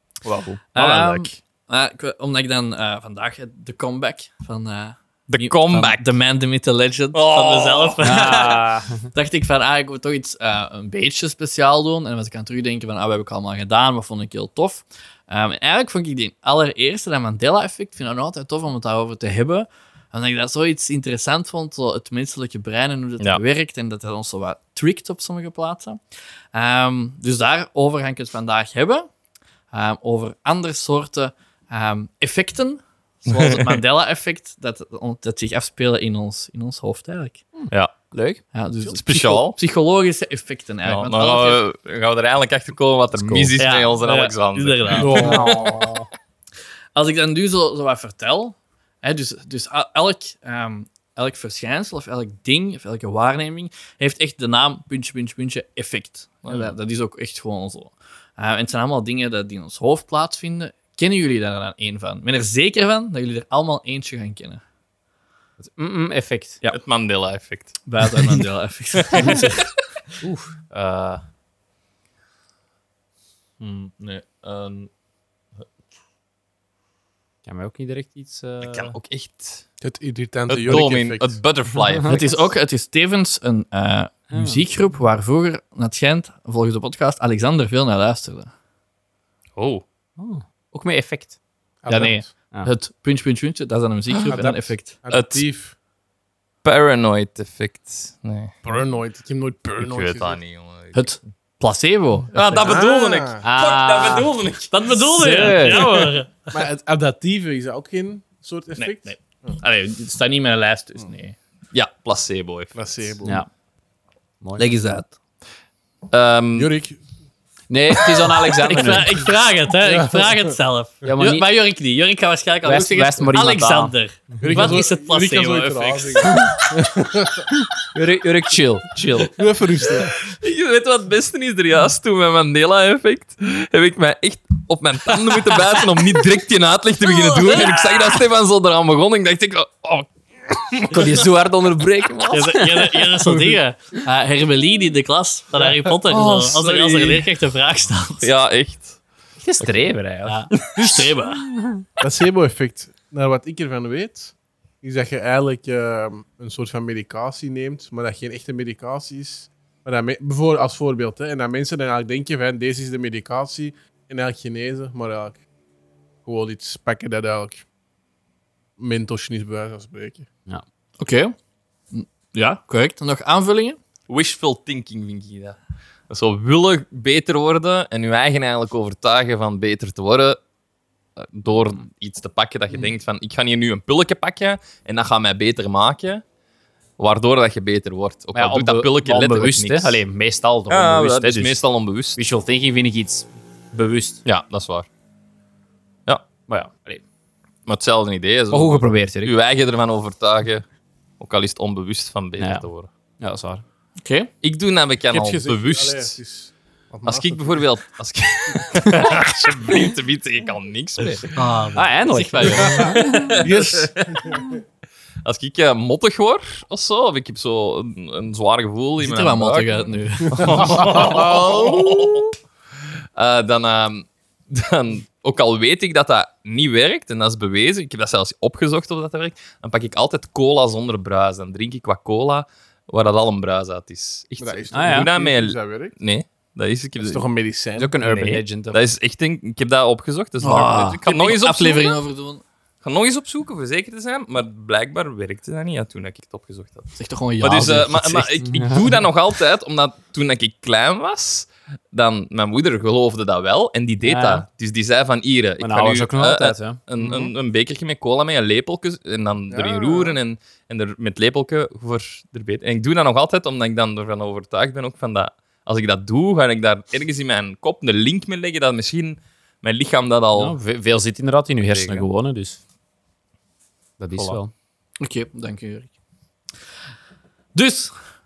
Wauw. Maar wel Ehm, leuk. maar ik wil- omdat ik dan eh, vandaag het- de comeback van... eh, De nieuw- comeback. van The Man, The Myth, The Legend Oh. van mezelf. Ah. dacht ik van, ah, ik moet toch iets eh, een beetje speciaal doen. En was ik aan het terugdenken van, ah, wat heb ik allemaal gedaan? Wat vond ik heel tof? Ehm, en eigenlijk vond ik die allereerste, dat Mandela-effect, vind ik nog altijd tof om het daarover te hebben. Omdat ik dat zoiets interessant vond, zo het menselijke brein en hoe dat Ja. werkt. En dat dat ons zo wat trickt op sommige plaatsen. Ehm, dus daarover ga ik het vandaag hebben. Ehm, over andere soorten ehm, effecten, zoals het Mandela-effect, dat, dat zich afspelen in ons, in ons hoofd eigenlijk. Ja. Leuk. Ja, dus Speciaal. psycho- Psychologische effecten Ja, eigenlijk. Nou, dan want gaan alles- we, gaan we er eigenlijk achter komen wat er mis is Ja, bij ons en ja, Alexander. inderdaad. Als ik dan nu zo, zo wat vertel, hè, dus, dus a- elk, ehm, elk verschijnsel of elk ding of elke waarneming heeft echt de naam puntje, puntje, puntje effect. Hè, dat, dat is ook echt gewoon zo. Eh, en het zijn allemaal dingen dat die in ons hoofd plaatsvinden. Kennen jullie daar dan één van? Ik ben er zeker van dat jullie er allemaal eentje gaan kennen. Het mm-mm Hm, effect. Ja. Het Mandela-effect. Buiten een Mandela-effect. Eh, nee. kan mij ook niet direct iets... eh, dat kan ook echt. Het irritante Het, domin, jurk-effect. het butterfly. Het is ook, het is tevens een eh, muziekgroep waar vroeger, naar het schijnt, volgens de podcast, Alexander veel naar luisterde. Oh. oh, ook met effect. Ja, nee. Ah. Het puntje, puntje, puntje, dat is dan een muziekgroep Ah, en een dat- effect. Adaptief. Paranoid-effect. Nee. Paranoid. Ik heb nooit paranoid ik weet dat gezien. niet, jongen. Het placebo. Ah, dat bedoelde ik. Ah. Ah. Fuck, dat bedoelde ik. dat bedoelde Zeur. hoor. Maar het adaptieve is ook geen soort Nee, effect? nee. Allee, het staat niet in mijn lijst, dus nee. Ja, placebo-effect. Placebo. Ja. Leg eens uit. Ehm, Jurk, Nee, het is aan Ik, Alexander. nu. vra- ik vraag het, hè. Ik vraag het zelf. Ja, Ja, maar maar, niet- Jorik niet. Jorik gaat waarschijnlijk al Wijs- goed zeggen, wijs maar iemand aan. Alexander. Jurk Wat kan zo- is het Jurk kan zo placebo-effect? iets raars zeggen. Urk, Urk, chill. Chill. Doe even rustig. Je weet wat het beste is er juist toen met Mandela-effect. Heb ik mij echt op mijn tanden moeten bijten om niet direct die uitleg te beginnen doen. En ik zag dat Stefan zo eraan begon. Ik dacht, ik, oh, Ik kon je zo hard onderbreken, man. Je is zo dingen. Eh Hermeline in de klas van Harry Potter. Oh, zo. als, er, als er sorry. een leerkracht een vraag stelt. ja, echt. Je strever, eigenlijk. Ja. Streba. Placebo-effect. Naar wat ik ervan weet, is dat je eigenlijk ehm, een soort van medicatie neemt, maar dat geen echte medicatie is. Maar dat me- bijvoorbeeld als voorbeeld. Hè, en dat mensen dan eigenlijk denken van, deze is de medicatie, en eigenlijk genezen, maar eigenlijk gewoon iets pakken dat eigenlijk mentosje is bij wijze van spreken. Oké. Ja, correct. Nog aanvullingen? Wishful thinking vind ik dat. Dat Zo willen beter worden en je eigen eigenlijk overtuigen van beter te worden eh, door iets te pakken dat je denkt van, ik ga hier nu een pilletje pakken en dat gaat mij beter maken. Waardoor dat je beter wordt. Ook Maar al doet dat onbe- pilletje letterlijk onbewust, niks. hè. Allee, meestal toch ja, onbewust, dat hè. is Dus meestal onbewust. Visual thinking vind ik iets bewust. Ja, dat is waar. Maar ja, allee. Maar hetzelfde idee is Maar Oh, goed geprobeerd, Urk. je eigen ervan overtuigen, ook al is het onbewust, van beter Ja. te worden. Ja, dat is waar. Oké. Ik doe namelijk aan Ik heb al gezegd, bewust. allee, het is- Als ik bijvoorbeeld... Als ik... Alsjeblieft, te bieden, ik kan niks meer. Ah, Ah, eindelijk. Zeg maar, jongen. Als ik eh, mottig word of zo, of ik heb zo een, een zwaar gevoel in ziet er mijn wel buik. mottig uit nu. Eh, dan, ehm, dan, ook al weet ik dat dat niet werkt, en dat is bewezen, ik heb dat zelfs opgezocht of dat, dat werkt, dan pak ik altijd cola zonder bruis. Dan drink ik wat cola waar dat al een bruis uit is. Echt, Dat is Ah, ja. Doe dat mee. met... Dat werkt. Nee, dat is... Ik heb Dat is toch een medicijn? Dat is ook een urban Nee, legend. dat is echt een, ik heb dat opgezocht. Dus Ah. ik ga nog eens opzoeken. aflevering over doen. Ik ga nog eens opzoeken voor zeker te zijn, maar blijkbaar werkte dat niet ja, toen ik het opgezocht had. Zeg toch gewoon ja. Maar, dus, eh, zeg. maar, maar ik, ik doe dat nog altijd, omdat toen ik klein was, dan, mijn moeder geloofde dat wel en die deed Ja. dat. Dus die zei van, hier, ik Mijn ga nu ouders ook nog eh, altijd, Mhm. eh, hè. een, een, een bekertje met cola met een lepeltje en dan Ja. erin roeren en, en er met lepeltje voor er beter. En ik doe dat nog altijd, omdat ik dan ervan overtuigd ben ook van dat, als ik dat doe, ga ik daar ergens in mijn kop een link mee leggen dat misschien mijn lichaam dat al... Ja, Nou, ve- veel zit inderdaad in uw hersenen Tegen. gewonnen, dus dat is Voilà. wel. Oké, dank u, Erik. Dus,